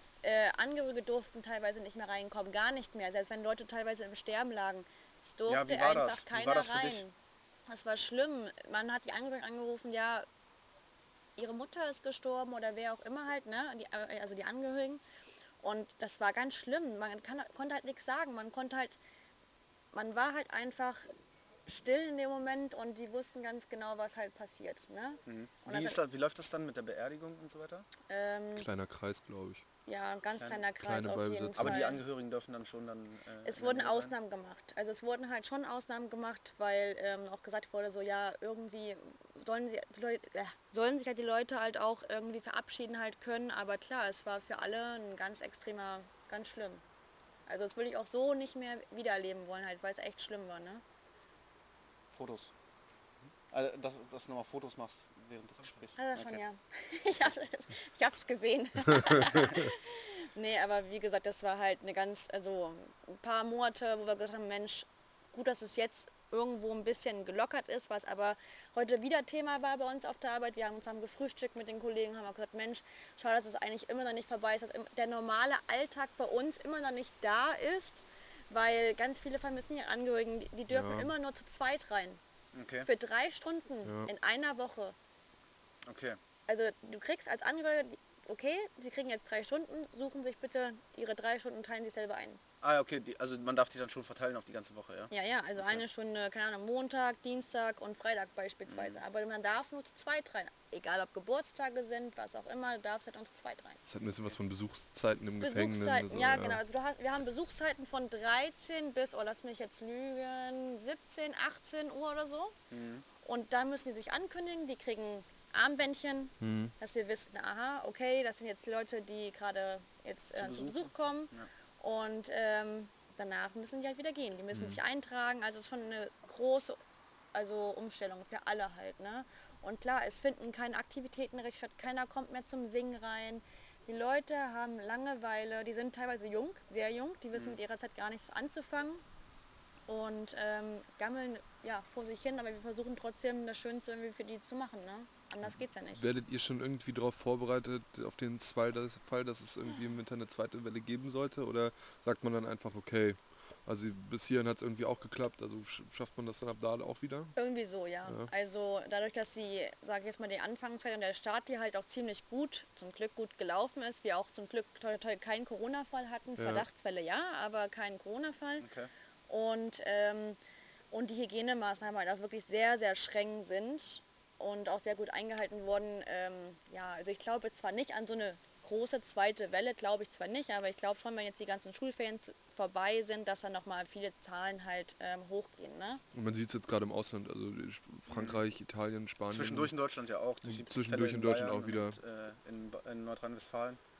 äh, Angehörige durften teilweise nicht mehr reinkommen, gar nicht mehr. Selbst wenn Leute teilweise im Sterben lagen. Es durfte wie war einfach das? Wie war keiner das für rein. dich? Das war schlimm. Man hat die Angehörigen angerufen, ja, ihre Mutter ist gestorben oder wer auch immer halt, ne? Die, äh, also die Angehörigen. Und das war ganz schlimm. Man kann, konnte halt nichts sagen. Man konnte halt, man war halt einfach still in dem Moment und die wussten ganz genau, was halt passiert. Ne? Und Mhm. Wie, das- ist das, wie läuft das dann mit der Beerdigung und so weiter? Ähm, kleiner Kreis, glaube ich. ja, ein ganz kleiner Kreis kleine auf jeden Ballbesitzer. Fall. Aber die Angehörigen dürfen dann schon dann... äh, es in der wurden Nähe sein? Ausnahmen gemacht. Also es wurden halt schon Ausnahmen gemacht, weil ähm, auch gesagt wurde, so ja, irgendwie sollen, sie, die Leute, äh, sollen sich halt die Leute halt auch irgendwie verabschieden halt können. Aber klar, es war für alle ein ganz extremer, ganz schlimm. Also das würde ich auch so nicht mehr wiedererleben wollen, halt, weil es echt schlimm war. Ne? Fotos. Also, dass, dass du nochmal Fotos machst während des Gesprächs. Hat er Ah, schon, Okay. ja. Ich habe es ich hab's gesehen. nee, aber wie gesagt, das war halt eine ganz, also ein paar Monate, wo wir gesagt haben, Mensch, gut, dass es jetzt irgendwo ein bisschen gelockert ist, was aber heute wieder Thema war bei uns auf der Arbeit. Wir haben zusammen gefrühstückt mit den Kollegen, haben auch gesagt, Mensch, schau, dass es eigentlich immer noch nicht vorbei ist, dass im- der normale Alltag bei uns immer noch nicht da ist, weil ganz viele vermissen ihre Angehörigen, die, die dürfen Ja. immer nur zu zweit rein. Okay, Für drei Stunden Ja. in einer Woche. okay. Also du kriegst als Angehörige, okay, sie kriegen jetzt drei Stunden, suchen sich bitte ihre drei Stunden, teilen sich selber ein. Ah, ja, okay, die, also man darf die dann schon verteilen auf die ganze Woche, ja? Ja, ja, also eine Stunde, keine Ahnung, Montag, Dienstag und Freitag beispielsweise. Aber man darf nur zu zweit rein. Egal ob Geburtstage sind, was auch immer, du darfst halt nur zu zweit rein. Es hat ein bisschen was von Besuchszeiten im Gefängnis. Besuchszeiten, so, ja, genau. Also du hast, wir haben Besuchszeiten von 13 bis, oh lass mich jetzt lügen, 17, 18 Uhr oder so. Und da müssen die sich ankündigen, die kriegen Armbändchen, Hm. dass wir wissen, aha, okay, das sind jetzt die Leute, die gerade jetzt äh, zu Besuch Besuch sind. kommen. Und ähm, danach müssen die halt wieder gehen. Die müssen Hm. sich eintragen. Also es ist schon eine große also Umstellung für alle halt. Ne? Und klar, es finden keine Aktivitäten richtig statt. Keiner kommt mehr zum Singen rein. Die Leute Hm. haben Langeweile. Die sind teilweise jung, sehr jung. Die wissen mit ihrer Zeit gar nichts anzufangen. und ähm, gammeln ja, vor sich hin, aber wir versuchen trotzdem das Schönste irgendwie für die zu machen. Ne? Anders geht's ja nicht. Werdet ihr schon irgendwie darauf vorbereitet, auf den zwei, das Fall, dass es irgendwie im Winter eine zweite Welle geben sollte? Oder sagt man dann einfach, okay, also bis hierhin hat es irgendwie auch geklappt, also sch- schafft man das dann ab da auch wieder? Irgendwie so, ja. Ja. Also dadurch, dass die, sage ich jetzt mal, die Anfangszeit und der Start, die halt auch ziemlich gut, zum Glück gut gelaufen ist, wir auch zum Glück toi, toi, toi, keinen Corona-Fall hatten, Verdachtsfälle ja, aber keinen Corona-Fall. Okay. Und, ähm, und die Hygienemaßnahmen halt auch wirklich sehr, sehr streng sind und auch sehr gut eingehalten wurden. Ähm, ja, also ich glaube zwar nicht an so eine große zweite Welle, glaube ich zwar nicht, aber ich glaube schon, wenn jetzt die ganzen Schulferien z- vorbei sind, dass dann nochmal viele Zahlen halt ähm, hochgehen. Ne? Und man sieht es jetzt gerade im Ausland, also Frankreich, Italien, Spanien. Zwischendurch in Deutschland ja auch. Durch die Zwischendurch Fälle in Deutschland Bayern auch wieder. Und, äh, in, Ba- in Nordrhein-Westfalen.